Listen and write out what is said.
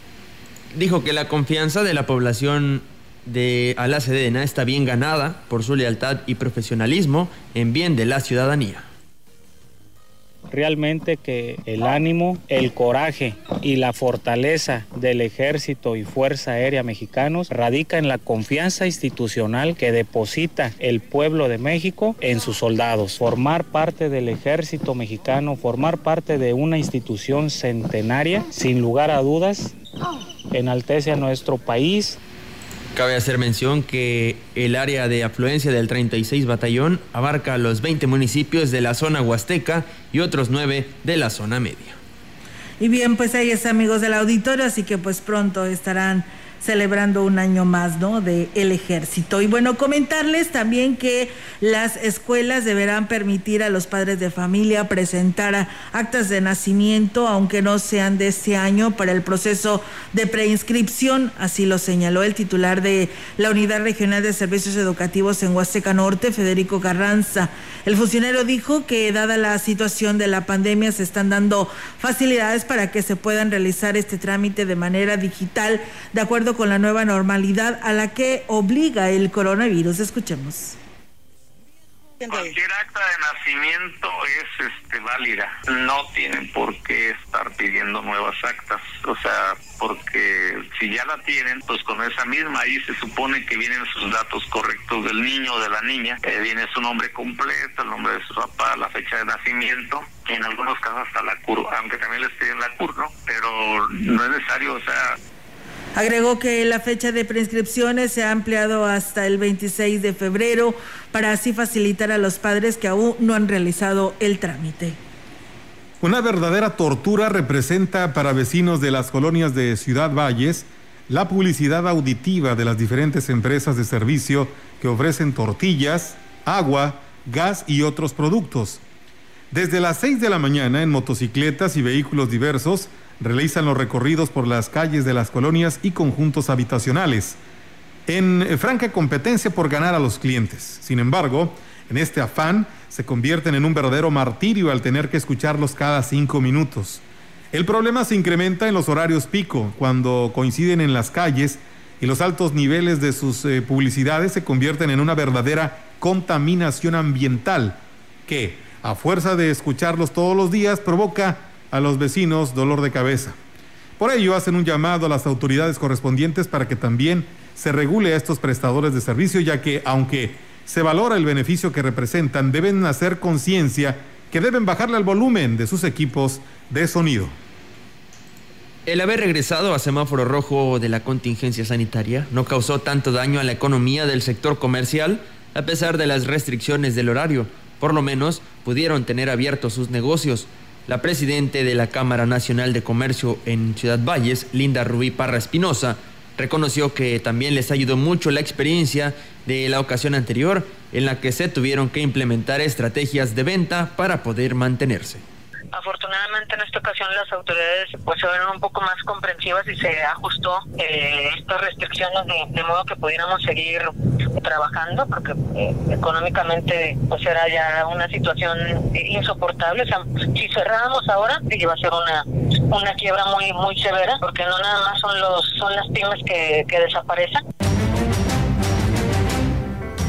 Dijo que la confianza de la población de a la está bien ganada por su lealtad y profesionalismo en bien de la ciudadanía. Realmente que el ánimo, el coraje y la fortaleza del ejército y fuerza aérea mexicanos radica en la confianza institucional que deposita el pueblo de México en sus soldados. Formar parte del ejército mexicano, formar parte de una institución centenaria, sin lugar a dudas, enaltece a nuestro país, Cabe hacer mención que el área de afluencia del 36 Batallón abarca los 20 municipios de la zona huasteca y otros 9 de la zona media. Y bien, pues ahí es amigos del auditorio, así que pues pronto estarán celebrando un año más, ¿no? De el ejército. Y bueno, comentarles también que las escuelas deberán permitir a los padres de familia presentar actas de nacimiento, aunque no sean de este año, para el proceso de preinscripción, así lo señaló el titular de la Unidad Regional de Servicios Educativos en Huasteca Norte, Federico Carranza. El funcionario dijo que dada la situación de la pandemia se están dando facilidades para que se puedan realizar este trámite de manera digital, de acuerdo con la nueva normalidad a la que obliga el coronavirus. Escuchemos. Cualquier acta de nacimiento es este, válida. No tienen por qué estar pidiendo nuevas actas. O sea, porque si ya la tienen, pues con esa misma ahí se supone que vienen sus datos correctos del niño o de la niña. Eh, viene su nombre completo, el nombre de su papá, la fecha de nacimiento. En algunos casos hasta la curva, aunque también les piden la curva, ¿no? Pero no es necesario, o sea, Agregó que la fecha de prescripciones se ha ampliado hasta el 26 de febrero para así facilitar a los padres que aún no han realizado el trámite. Una verdadera tortura representa para vecinos de las colonias de Ciudad Valles la publicidad auditiva de las diferentes empresas de servicio que ofrecen tortillas, agua, gas y otros productos. Desde las 6 de la mañana en motocicletas y vehículos diversos realizan los recorridos por las calles de las colonias y conjuntos habitacionales, en franca competencia por ganar a los clientes. Sin embargo, en este afán se convierten en un verdadero martirio al tener que escucharlos cada cinco minutos. El problema se incrementa en los horarios pico, cuando coinciden en las calles y los altos niveles de sus eh, publicidades se convierten en una verdadera contaminación ambiental que, a fuerza de escucharlos todos los días, provoca a los vecinos dolor de cabeza. Por ello hacen un llamado a las autoridades correspondientes para que también se regule a estos prestadores de servicio, ya que aunque se valora el beneficio que representan, deben hacer conciencia que deben bajarle al volumen de sus equipos de sonido. El haber regresado a semáforo rojo de la contingencia sanitaria no causó tanto daño a la economía del sector comercial a pesar de las restricciones del horario. Por lo menos pudieron tener abiertos sus negocios. La presidente de la Cámara Nacional de Comercio en Ciudad Valles, Linda Rubí Parra Espinosa, reconoció que también les ayudó mucho la experiencia de la ocasión anterior en la que se tuvieron que implementar estrategias de venta para poder mantenerse. Afortunadamente en esta ocasión las autoridades pues fueron un poco más comprensivas y se ajustó eh, estas restricciones de, modo que pudiéramos seguir trabajando porque eh, económicamente pues era ya una situación insoportable. O sea, si cerrábamos ahora iba a ser una una quiebra muy muy severa porque no nada más son los son las pymes que desaparecen.